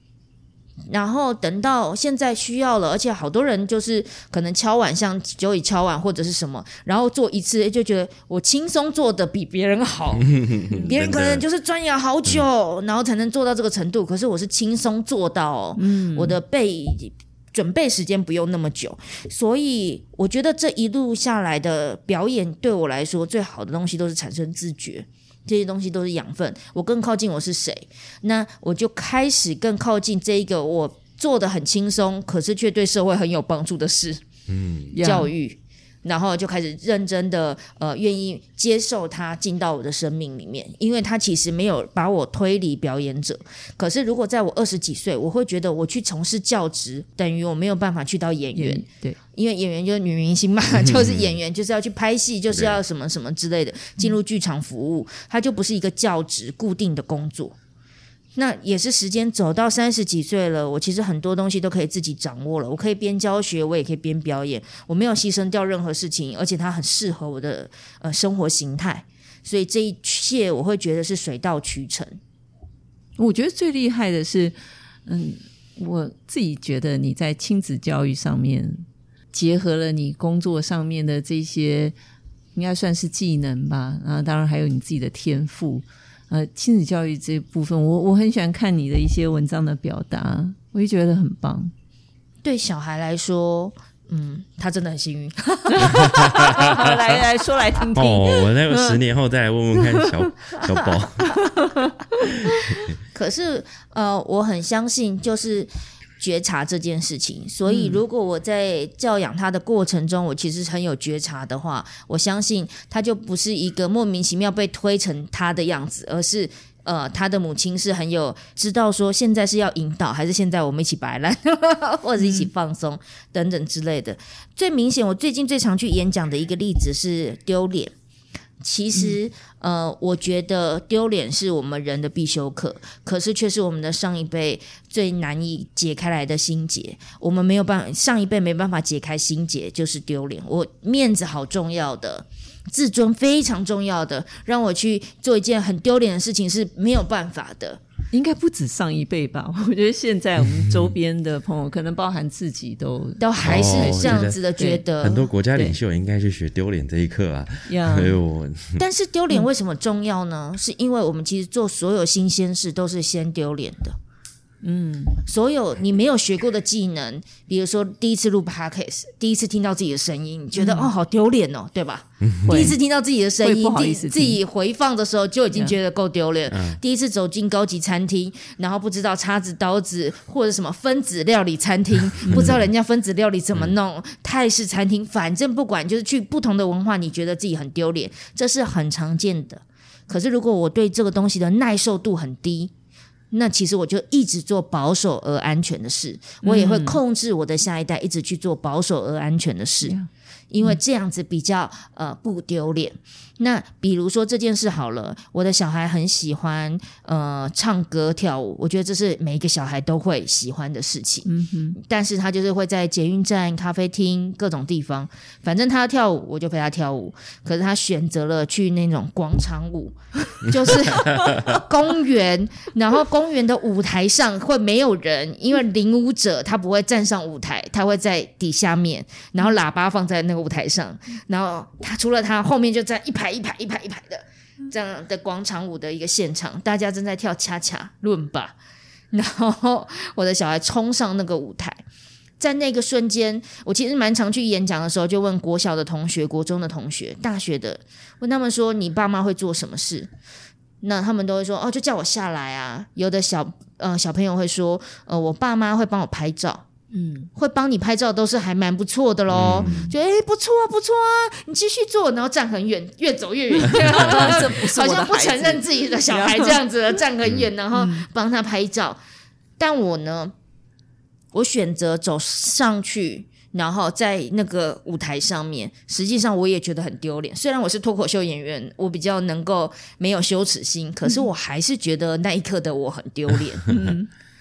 然后等到现在需要了，而且好多人就是可能敲碗，像九以敲碗或者是什么，然后做一次就觉得我轻松做的比别人好，别人可能就是钻研好久，然后才能做到这个程度，可是我是轻松做到、哦，我的背准备时间不用那么久，所以我觉得这一路下来的表演对我来说最好的东西都是产生自觉。这些东西都是养分，我更靠近我是谁，那我就开始更靠近这一个我做的很轻松，可是却对社会很有帮助的事。嗯，呀教育。然后就开始认真的呃，愿意接受他进到我的生命里面，因为他其实没有把我推离表演者。可是如果在我二十几岁，我会觉得我去从事教职，等于我没有办法去到演员，对，因为演员就是女明星嘛，就是演员就是要去拍戏，就是要什么什么之类的，进入剧场服务，它就不是一个教职固定的工作。那也是时间走到三十几岁了，我其实很多东西都可以自己掌握了。我可以边教学，我也可以边表演，我没有牺牲掉任何事情，而且它很适合我的呃生活形态，所以这一切我会觉得是水到渠成。我觉得最厉害的是，嗯，我自己觉得你在亲子教育上面结合了你工作上面的这些，应该算是技能吧，然后当然还有你自己的天赋。呃，亲子教育这部分，我我很喜欢看你的一些文章的表达，我就觉得很棒。对小孩来说，嗯，他真的很幸运。来来说来听听。哦，我那个十年后再来问问看小小宝。可是，呃，我很相信，就是。觉察这件事情，所以如果我在教养他的过程中，我其实很有觉察的话，我相信他就不是一个莫名其妙被推成他的样子，而是呃，他的母亲是很有知道说现在是要引导，还是现在我们一起摆烂，或者一起放松等等之类的。最明显，我最近最常去演讲的一个例子是丢脸。其实，呃，我觉得丢脸是我们人的必修课，可是却是我们的上一辈最难以解开来的心结。我们没有办法，上一辈没办法解开心结，就是丢脸。我面子好重要的，自尊非常重要的，让我去做一件很丢脸的事情是没有办法的。应该不止上一辈吧？我觉得现在我们周边的朋友，可能包含自己，都都还是这样子的觉得。很多国家领袖应该去学丢脸这一课啊！哎呦，但是丢脸为什么重要呢？是因为我们其实做所有新鲜事都是先丢脸的。嗯，所有你没有学过的技能，比如说第一次录 podcast，第一次听到自己的声音，你觉得哦好丢脸哦，对吧？第一次听到自己的声音，自己自己回放的时候就已经觉得够丢脸。第一次走进高级餐厅，然后不知道叉子、刀子或者什么分子料理餐厅，不知道人家分子料理怎么弄，泰式餐厅，反正不管，就是去不同的文化，你觉得自己很丢脸，这是很常见的。可是如果我对这个东西的耐受度很低。那其实我就一直做保守而安全的事，我也会控制我的下一代一直去做保守而安全的事，因为这样子比较呃不丢脸。那比如说这件事好了，我的小孩很喜欢呃唱歌跳舞，我觉得这是每一个小孩都会喜欢的事情。嗯哼，但是他就是会在捷运站、咖啡厅各种地方，反正他要跳舞，我就陪他跳舞。可是他选择了去那种广场舞，就是公园，然后公园的舞台上会没有人，因为领舞者他不会站上舞台，他会在底下面，然后喇叭放在那个舞台上，然后他除了他后面就站一排。排一排一排一排的这样的广场舞的一个现场，大家正在跳恰恰论吧，然后我的小孩冲上那个舞台，在那个瞬间，我其实蛮常去演讲的时候，就问国小的同学、国中的同学、大学的，问他们说：“你爸妈会做什么事？”那他们都会说：“哦，就叫我下来啊。”有的小呃小朋友会说：“呃，我爸妈会帮我拍照。”嗯，会帮你拍照都是还蛮不错的喽，觉得哎不错啊不错啊，你继续做，然后站很远，越走越远，好像不承认自己的小孩这样子，站很远，然后帮他拍照。但我呢，我选择走上去，然后在那个舞台上面，实际上我也觉得很丢脸。虽然我是脱口秀演员，我比较能够没有羞耻心，可是我还是觉得那一刻的我很丢脸。